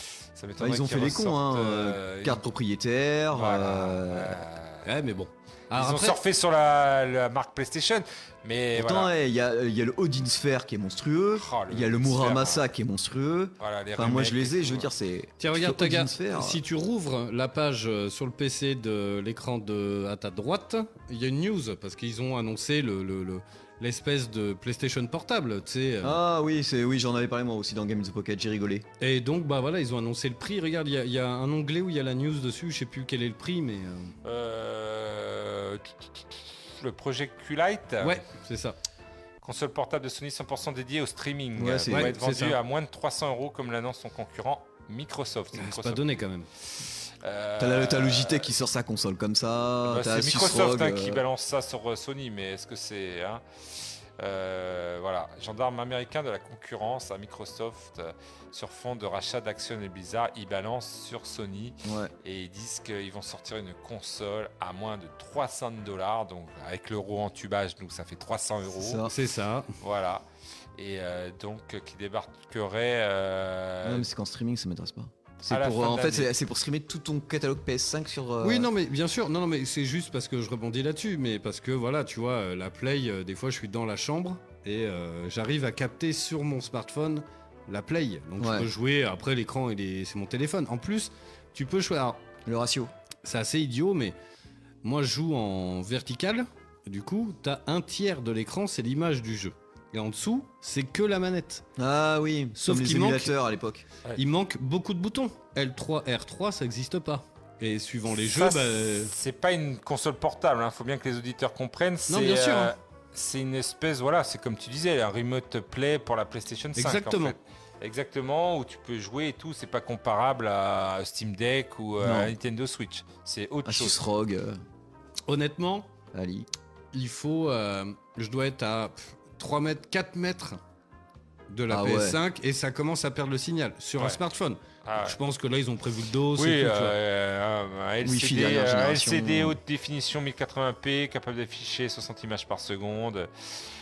ça Bah, m'étonnerait ils ont qu'ils fait les cons, hein. ressortent, euh, euh, carte propriétaire. euh, Ouais, mais bon. Ils ont surfé sur la, la marque PlayStation, mais Pourtant, voilà. Oh, eh, il y, a- il y a le Odin Sphere qui est monstrueux, il y a le Odin Sphere, Muramasa qui est monstrueux. Voilà, les enfin, moi je remakes les et ai, tout, je veux ouais. dire, c'est. Tiens, regarde, Odin Taga, Sphere. si tu rouvres la page euh, sur le PC de l'écran de à ta droite, il y a une news parce qu'ils ont annoncé le- le- le- l'espèce de PlayStation portable, tu sais. euh, Ah oui, c'est oui, j'en avais parlé moi aussi dans Game of the Pocket, j'ai rigolé. Et donc, bah voilà, ils ont annoncé le prix. Regarde, il y a- il y, a un onglet où il y a la news dessus. Je sais plus quel est le prix, mais. euh, Euh, le projet Q-Lite. Ouais, c'est ça. Console portable de Sony 100% dédiée au streaming. Ouais, Elle c'est- doit ouais, être c'est vendue ça. à moins de 300 euros comme l'annonce son concurrent Microsoft. C'est Microsoft. pas donné quand même. Euh, T'as la- t'as Logitech E qui sort sa console comme ça. bah, t'as c'est Microsoft Sysrog, hein, qui euh, balance ça sur euh, Sony, mais est-ce que c'est. hein Euh, voilà, gendarme américain de la concurrence à Microsoft euh, sur fond de rachat d'Action et Blizzard, ils balancent sur Sony Ouais. et ils disent qu'ils vont sortir une console à moins de 300 dollars, donc avec l'euro en tubage, donc ça fait 300 euros. C'est ça. Voilà, et euh, donc euh, qui débarquerait. euh, Ah, Ouais, mais c'est qu'en streaming, ça m'intéresse pas. C'est à la pour, fin en de fait, l'année. c'est c'est pour streamer tout ton catalogue PS5 sur. euh, Oui, non, mais bien sûr. Non, non, mais c'est juste parce que je rebondis là-dessus. Mais parce que voilà, tu vois, euh, la Play, euh, des fois, je suis dans la chambre et euh, j'arrive à capter sur mon smartphone la Play. Donc, Ouais. je peux jouer. Après, l'écran, il est- c'est mon téléphone. En plus, tu peux choisir. le ratio. C'est assez idiot, mais moi, je joue en vertical. Du coup, t'as un tiers de l'écran, c'est l'image du jeu. Et en dessous, c'est que la manette. Ah oui, Sauf comme les qu'il manque- émulateurs à l'époque. Il manque beaucoup de boutons. L3, R3, ça n'existe pas. Et suivant les Ça, jeux, bah, c'est pas une console portable. Il faut bien que les auditeurs comprennent. Non, C'est, euh, bien sûr, hein. c'est une espèce, voilà, c'est comme tu disais, un remote play pour la PlayStation 5. en fait. Exactement. Exactement, où tu peux jouer et tout. C'est pas comparable à Steam Deck ou euh, à Non. Nintendo Switch. C'est autre Un chose. Sysrog. honnêtement, Ali. il faut. euh, je dois être à pff, 3 mètres, 4 mètres de la Ah ouais. PS5 et ça commence à perdre le signal sur un Ouais. smartphone. Ah ouais. Je pense que là, ils ont prévu le dos. Oui, et tout, tu vois. euh, un Wi-Fi LCD, dernière euh, génération. LCD haute définition 1080p, capable d'afficher 60 images par seconde.